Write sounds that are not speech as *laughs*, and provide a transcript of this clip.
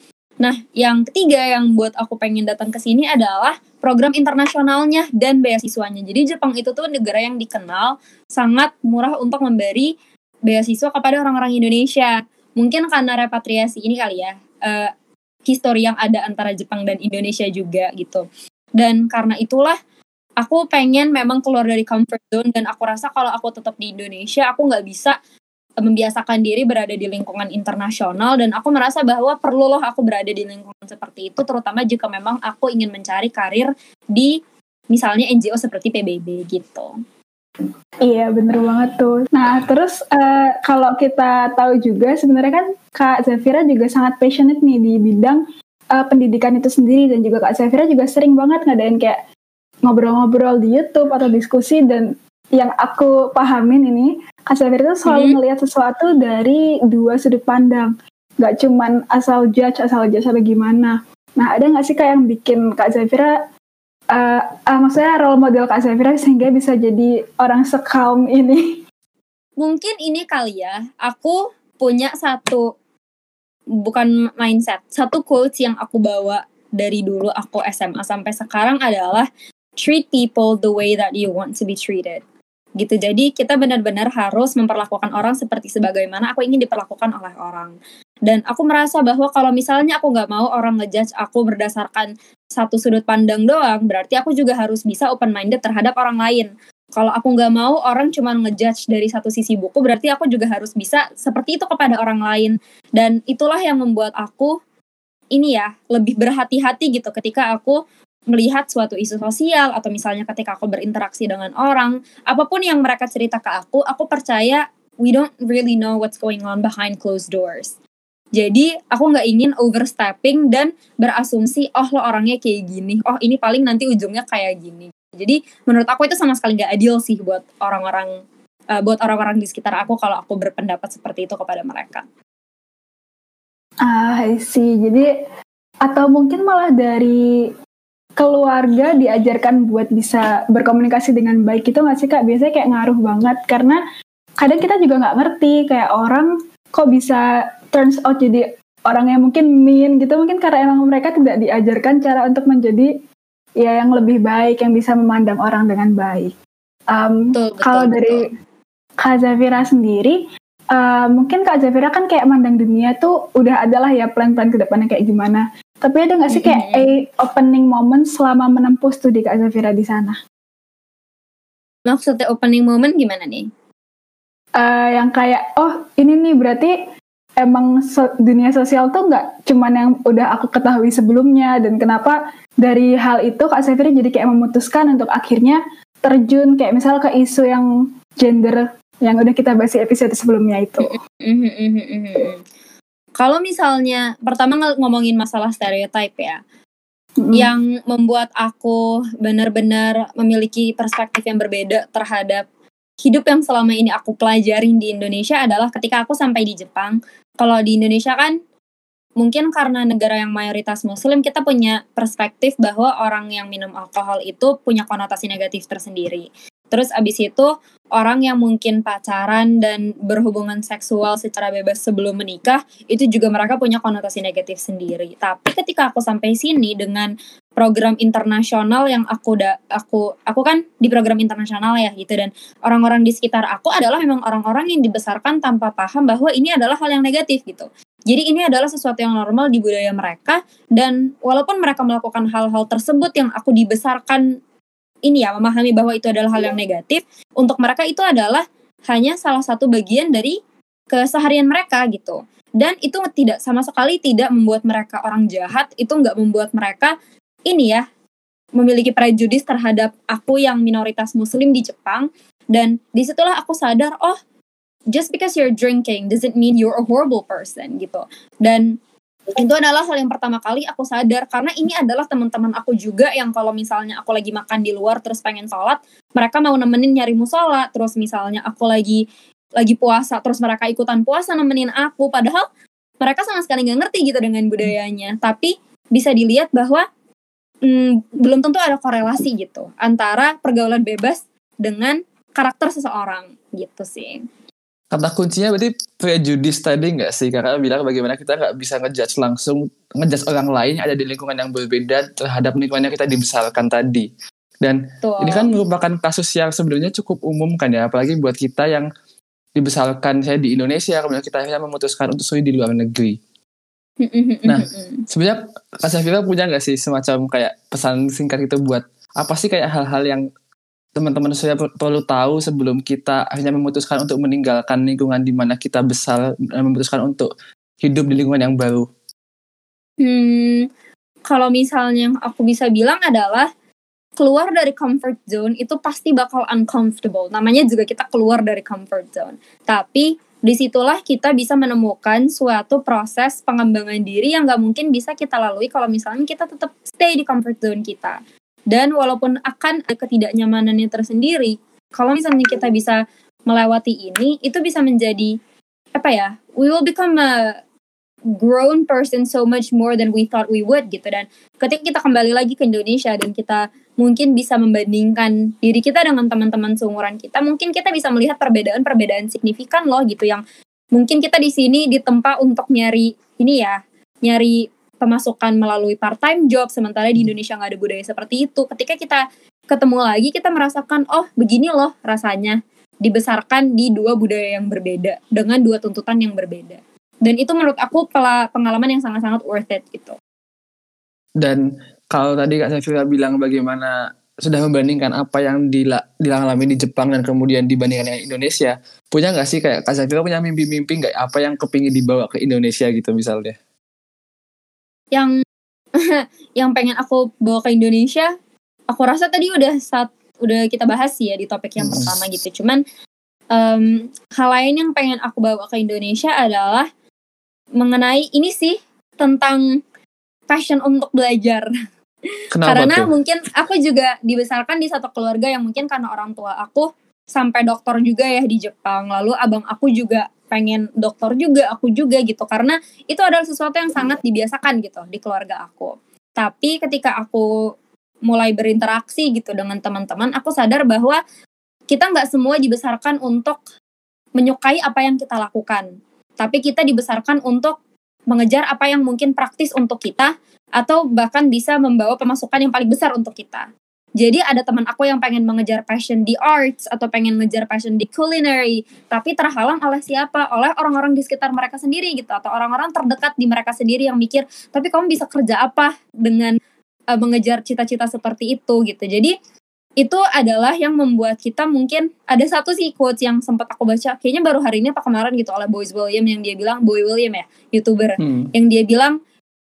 Nah, yang ketiga yang buat aku pengen datang ke sini adalah program internasionalnya dan beasiswanya. Jadi Jepang itu tuh negara yang dikenal sangat murah untuk memberi beasiswa kepada orang-orang Indonesia. Mungkin karena repatriasi ini kali ya, uh, histori yang ada antara Jepang dan Indonesia juga gitu. Dan karena itulah aku pengen memang keluar dari comfort zone dan aku rasa kalau aku tetap di Indonesia aku nggak bisa eh, membiasakan diri berada di lingkungan internasional dan aku merasa bahwa perlu loh aku berada di lingkungan seperti itu terutama jika memang aku ingin mencari karir di misalnya NGO seperti PBB gitu. Iya bener banget tuh. Nah terus uh, kalau kita tahu juga sebenarnya kan Kak Zafira juga sangat passionate nih di bidang uh, pendidikan itu sendiri dan juga Kak Zafira juga sering banget ngadain kayak ngobrol-ngobrol di YouTube atau diskusi dan yang aku pahamin ini Kak Zafira itu selalu melihat sesuatu dari dua sudut pandang. Gak cuman asal judge, asal judge atau gimana. Nah ada nggak sih Kak yang bikin Kak Zafira uh, uh, maksudnya role model Kak Zafira sehingga bisa jadi orang sekaum ini? Mungkin ini kali ya, aku punya satu bukan mindset, satu quotes yang aku bawa dari dulu aku SMA sampai sekarang adalah treat people the way that you want to be treated. Gitu. Jadi kita benar-benar harus memperlakukan orang seperti sebagaimana aku ingin diperlakukan oleh orang. Dan aku merasa bahwa kalau misalnya aku nggak mau orang ngejudge aku berdasarkan satu sudut pandang doang, berarti aku juga harus bisa open minded terhadap orang lain. Kalau aku nggak mau orang cuma ngejudge dari satu sisi buku, berarti aku juga harus bisa seperti itu kepada orang lain. Dan itulah yang membuat aku ini ya lebih berhati-hati gitu ketika aku melihat suatu isu sosial atau misalnya ketika aku berinteraksi dengan orang, apa pun yang mereka cerita ke aku, aku percaya we don't really know what's going on behind closed doors. Jadi aku nggak ingin overstepping dan berasumsi oh lo orangnya kayak gini, oh ini paling nanti ujungnya kayak gini. Jadi menurut aku itu sama sekali nggak adil sih buat orang-orang uh, buat orang-orang di sekitar aku kalau aku berpendapat seperti itu kepada mereka. Ah, sih. Jadi atau mungkin malah dari keluarga diajarkan buat bisa berkomunikasi dengan baik itu nggak sih kak? Biasanya kayak ngaruh banget karena kadang kita juga nggak ngerti kayak orang kok bisa turns out jadi orang yang mungkin mean gitu mungkin karena emang mereka tidak diajarkan cara untuk menjadi ya yang lebih baik yang bisa memandang orang dengan baik. Um, betul, betul, kalau betul. dari Kak Zafira sendiri uh, mungkin Kak Zafira kan kayak mandang dunia tuh udah adalah ya plan-plan ke depannya kayak gimana. Tapi ada nggak sih kayak mm -hmm. a opening moment selama menempuh studi Kak Zafira di sana? Maksudnya opening moment gimana nih? Uh, yang kayak oh ini nih berarti emang so, dunia sosial tuh nggak cuman yang udah aku ketahui sebelumnya dan kenapa dari hal itu Kak Sefiri jadi kayak memutuskan untuk akhirnya terjun kayak misal ke isu yang gender yang udah kita bahas di episode sebelumnya itu. Kalau misalnya pertama ngomongin masalah stereotype ya, mm-hmm. yang membuat aku benar-benar memiliki perspektif yang berbeda terhadap hidup yang selama ini aku pelajarin di Indonesia adalah ketika aku sampai di Jepang. Kalau di Indonesia kan mungkin karena negara yang mayoritas muslim kita punya perspektif bahwa orang yang minum alkohol itu punya konotasi negatif tersendiri. Terus abis itu orang yang mungkin pacaran dan berhubungan seksual secara bebas sebelum menikah itu juga mereka punya konotasi negatif sendiri. Tapi ketika aku sampai sini dengan program internasional yang aku udah aku aku kan di program internasional ya gitu. Dan orang-orang di sekitar aku adalah memang orang-orang yang dibesarkan tanpa paham bahwa ini adalah hal yang negatif gitu. Jadi ini adalah sesuatu yang normal di budaya mereka dan walaupun mereka melakukan hal-hal tersebut yang aku dibesarkan ini ya memahami bahwa itu adalah hal yang negatif untuk mereka itu adalah hanya salah satu bagian dari keseharian mereka gitu. Dan itu tidak sama sekali tidak membuat mereka orang jahat itu nggak membuat mereka ini ya memiliki prejudis terhadap aku yang minoritas muslim di Jepang. Dan di situlah aku sadar oh just because you're drinking doesn't mean you're a horrible person gitu. Dan itu adalah hal yang pertama kali aku sadar karena ini adalah teman-teman aku juga yang kalau misalnya aku lagi makan di luar terus pengen sholat mereka mau nemenin nyari musola terus misalnya aku lagi lagi puasa terus mereka ikutan puasa nemenin aku. Padahal mereka sama sekali nggak ngerti gitu dengan budayanya. Tapi bisa dilihat bahwa hmm, belum tentu ada korelasi gitu antara pergaulan bebas dengan karakter seseorang gitu sih. Kata kuncinya berarti prejudis tadi nggak sih? Karena bilang bagaimana kita nggak bisa ngejudge langsung ngejudge orang lain ada di lingkungan yang berbeda terhadap lingkungan yang kita dibesarkan tadi. Dan Tuh. ini kan merupakan kasus yang sebenarnya cukup umum kan ya apalagi buat kita yang dibesarkan saya di Indonesia kemudian kita akhirnya memutuskan untuk studi di luar negeri nah sebenarnya Kak Safira punya nggak sih semacam kayak pesan singkat itu buat apa sih kayak hal-hal yang teman-teman saya perlu tahu sebelum kita akhirnya memutuskan untuk meninggalkan lingkungan di mana kita besar dan memutuskan untuk hidup di lingkungan yang baru? Hmm, kalau misalnya yang aku bisa bilang adalah keluar dari comfort zone itu pasti bakal uncomfortable. Namanya juga kita keluar dari comfort zone. Tapi di situlah kita bisa menemukan suatu proses pengembangan diri yang gak mungkin bisa kita lalui kalau misalnya kita tetap stay di comfort zone kita. Dan walaupun akan ada ketidaknyamanannya tersendiri, kalau misalnya kita bisa melewati ini, itu bisa menjadi apa ya? We will become a grown person so much more than we thought we would gitu. Dan ketika kita kembali lagi ke Indonesia dan kita mungkin bisa membandingkan diri kita dengan teman-teman seumuran kita mungkin kita bisa melihat perbedaan-perbedaan signifikan loh gitu. Yang mungkin kita di sini ditempa untuk nyari ini ya nyari pemasukan melalui part time job sementara di Indonesia nggak ada budaya seperti itu. Ketika kita ketemu lagi kita merasakan oh begini loh rasanya dibesarkan di dua budaya yang berbeda dengan dua tuntutan yang berbeda dan itu menurut aku pengalaman yang sangat-sangat worth it gitu. Dan kalau tadi Kak Safira bilang bagaimana sudah membandingkan apa yang dialami di Jepang dan kemudian dibandingkan dengan Indonesia, punya nggak sih kayak Kak Safira punya mimpi-mimpi nggak? Apa yang kepingin dibawa ke Indonesia gitu misalnya? yang *laughs* yang pengen aku bawa ke Indonesia aku rasa tadi udah saat udah kita bahas ya di topik yang pertama gitu. Cuman um, hal lain yang pengen aku bawa ke Indonesia adalah mengenai ini sih tentang passion untuk belajar. Kenapa karena tuh? mungkin aku juga dibesarkan di satu keluarga yang mungkin karena orang tua aku sampai dokter juga ya di Jepang. Lalu abang aku juga pengen dokter juga aku juga gitu. Karena itu adalah sesuatu yang sangat dibiasakan gitu di keluarga aku. Tapi ketika aku mulai berinteraksi gitu dengan teman-teman aku sadar bahwa kita nggak semua dibesarkan untuk menyukai apa yang kita lakukan tapi kita dibesarkan untuk mengejar apa yang mungkin praktis untuk kita atau bahkan bisa membawa pemasukan yang paling besar untuk kita. Jadi ada teman aku yang pengen mengejar passion di arts atau pengen mengejar passion di culinary, tapi terhalang oleh siapa? Oleh orang-orang di sekitar mereka sendiri gitu atau orang-orang terdekat di mereka sendiri yang mikir, tapi kamu bisa kerja apa dengan uh, mengejar cita-cita seperti itu gitu. Jadi itu adalah yang membuat kita mungkin ada satu sih quotes yang sempat aku baca kayaknya baru hari ini apa kemarin gitu oleh Boys William yang dia bilang Boy William ya youtuber hmm. yang dia bilang